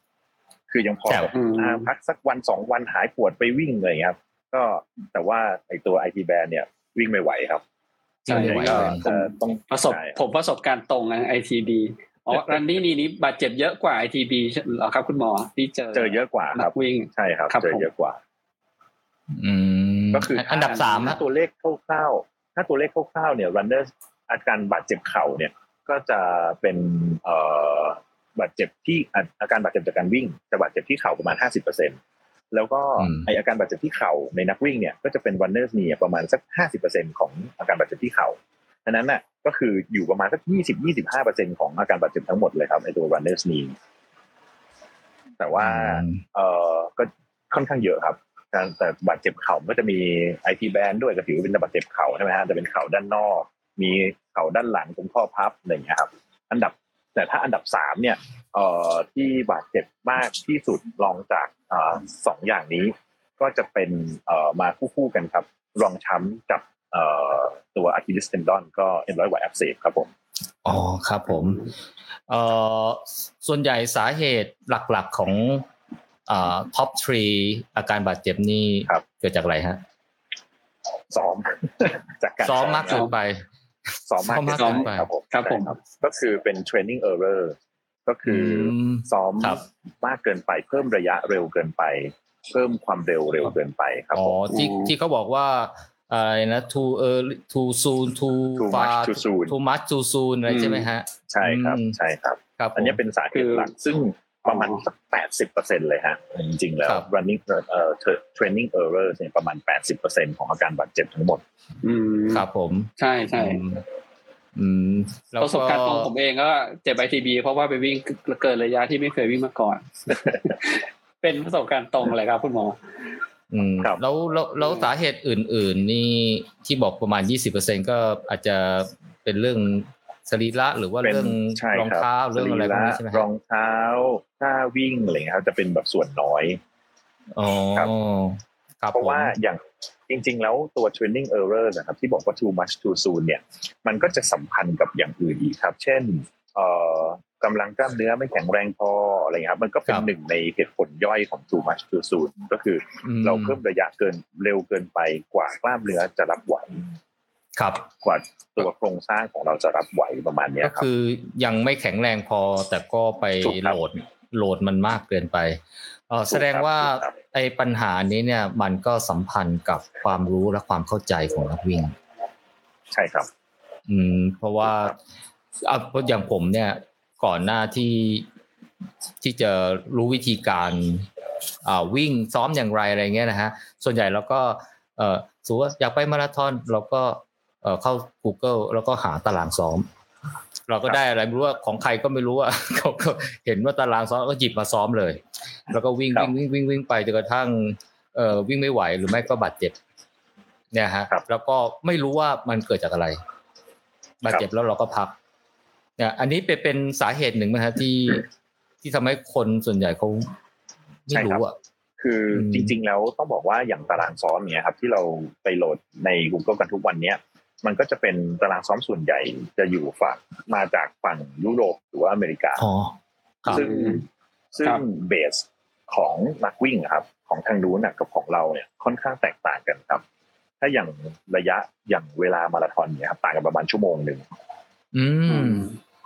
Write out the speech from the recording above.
คือยังพอพักสักวันสองวันหายปวดไปวิ่งเลยครับ ก็แต่ว่าไอตัวไอทีแบนเนี่ยวิ่งไม่ไหวครับ ใช่ไม่ไหวก็เลยผมต้องประสบใช่คผรับมประสบการณ์ตรงนะไอทีบีอ๋อรันนี่นี่นี้บาดเจ็บเยอะกว่าไอทีบีเหรอครับคุณหมอที่เจอเจอเยอะกว่าคนัรับกวิ่งใช่ครับครับเจอเยอะกว่า อืมก็คืออันดับสามถ้าอะตัวเลขคร่าวๆถ้าตัวเลขคร่าวๆเนี่ย runner อาการบาดเจ็บเข่าเนี่ยก็จะเป็นเอ่อบาดเจ็บที่อาอาการบาดเจ็บจากการวิ่งจะบาดเจ็บที่เข่าประมาณ50% แล้วก็ไออาการบาดเจ็บที่เข่าในนักวิ่งเนี่ยก็จะเป็น runner's knee ประมาณสัก 50%ของอาการบาดเจ็บที่เข่าฉะนั้นน่ะก็คืออยู่ประมาณสัก 20-25%ของอาการบาดเจ็บทั้งหมดเลยครับไอตัว runner's knee แต่ว่าเอ่อก็ค่อนข้างเยอะครับการแต่บาดเจ็บเข่าก็จะมีไอทีแบนด้วยก็ถือว่าเป็นบาดเจ็บเข่าใช่ไหมฮะจะเป็นเข่าด้านนอก มีเข่าด้านหลังตรงข้อพับอะไรอย่างเงี้ยครับ อันดับ แต่ถ้าอันดับสามเนี่ยเอ่อที่บาดเจ็บมากที่สุดรองจากเอ่อสองอย่างนี้ ก็จะเป็นเอ่อมาคู่ๆกันครับ รองช้ำกับเอ่อตัวอะคิลิสเทนดอนก็เอ็นร้อยไหวอักเสบครับผมอ๋อครับผมเอ่อส่วนใหญ่สาเหตุหลักๆของอ่าท็อปทรีอาการบาดเจ็บนี่ครับเกิดจากอะไรฮะซ้อมจากการซ้อมมากเกินไป ซ้อมมากซ้อมมากเกินเกินไปไปครับผมครับผมใช่ก็คือเป็น training error ก็คืออมซ้อมครับมากเกินไป เพิ่มระยะเร็วเกินไป เพิ่มความเร็วเร็วเกินไปครับอ๋อผมที่ที่เขาบอกว่าอะไรนะ too early too soon too Too far much too soon too much too soon อะไรใช่ไหมฮะ ใช่ครับอืมใช่ครับ ครับผมอันนี้เป็นสาเหตุหลัก ซึ่ง ประมาณสักแปดสิบเปอร์เซ็นเลยฮะ จริง ๆ แล้วครับ running เอ่อ training error เนี่ยประมาณแปดสิบเปอร์เซ็นของอาการบาดเจ็บทั้งหมด อืมครับผม ใช่ใช่อืมอืมแล้วประสบการณ์ตรงผมเองก็เจ็บไอทีบีเพราะว่าไปวิ่งเกินระยะที่ไม่เคยวิ่งมาก่อน เป็นประสบการณ์ตรงเลยครับคุณหมออืมครับแล้วแล้วแล้วสาเหตุอื่น ๆ นี่ที่บอกประมาณยี่สิบเปอร์เซ็นก็อาจจะเป็นเรื่อง สรีระหรือว่าเป็นเรื่องใช่รองครับเท้าเรื่องอะไรพวกนี้ใช่ไหมรฮะองเท้าท่าวิ่งอะไรเงี้ยครับจะเป็นแบบส่วนน้อยอ๋อครับครับเพราะว่าผมอย่างจริง ๆ แล้วตัว training error นะครับที่บอกว่า too much too soon เนี่ย มันก็จะสัมพันธ์กับอย่างอื่นอีกครับ เช่นเอ่อกำลังกล้ามเนื้อไม่แข็งแรงพออะไรเงี้ยครับมันก็เป็นหนึ่งในเหตุผลย่อยของ too much too soon ก็คืออมเราเพิ่มระยะเกินเร็วเกินไปกว่ากล้ามเนื้อจะรับไหว ครับกว่าตัวโครงสร้างของเราจะรับไหวประมาณเนี้ยก็ครับคือยังไม่แข็งแรงพอแต่ก็ไปถูกครับโหลดโหลดมันมากเกินไปเออถูกครับแสดงว่าถูกครับไอ้ปัญหานี้เนี่ยมันก็สัมพันธ์กับความรู้และความเข้าใจของนักวิ่ง ใช่ครับ อืม เพราะว่าเอาอย่างผมเนี่ย ก่อนหน้าที่ที่จะรู้วิธีการอ่าวิ่งซ้อมอย่างไรอะไรเงี้ยนะฮะ ส่วนใหญ่เราก็ เออสมมติว่าอยากไปมาราธอนเราก็ เออเข้า Google แล้วก็หาตารางซ้อม เราก็ได้อะไรไม่รู้ว่าของใครก็ไม่รู้ว่าเขาก็เห็นว่าตารางซ้อมก็หยิบมาซ้อมเลย แล้วก็วิ่งครับวิ่งวิ่งวิ่งวิ่งไปจนกระทั่งเอ่อวิ่งไม่ไหวหรือไม่ก็บาดเจ็บ เนี่ยฮะครับแล้วก็ไม่รู้ว่ามันเกิดจากอะไร บาดเจ็บแล้วเราก็พักเนี่ยอันนี้เป็นเป็นสาเหตุหนึ่งไหมฮะที่ที่ทำให้คนส่วนใหญ่เขาไม่ใช่ครับรู้อะคืออมจริง ๆ แล้วต้องบอกว่าอย่างตารางซ้อมเนี่ยครับ ที่เราไปโหลดใน Google กันทุกวันเนี้ย มันก็จะเป็นตารางซ้อมส่วนใหญ่จะอยู่ฝั่งมาจากฝั่งยุโรปหรือว่าอเมริกาอ๋อครับซึ่งซึ่คงรับเบสของนักวิ่งอะครับ ของทางนู้นน่ะกับของเราเนี่ยค่อนข้างแตกต่างกันครับ ถ้าอย่างระยะอย่างเวลามาราธอนเนี่ยครับต่างกันประมาณชั่วโมงหนึ่งอืม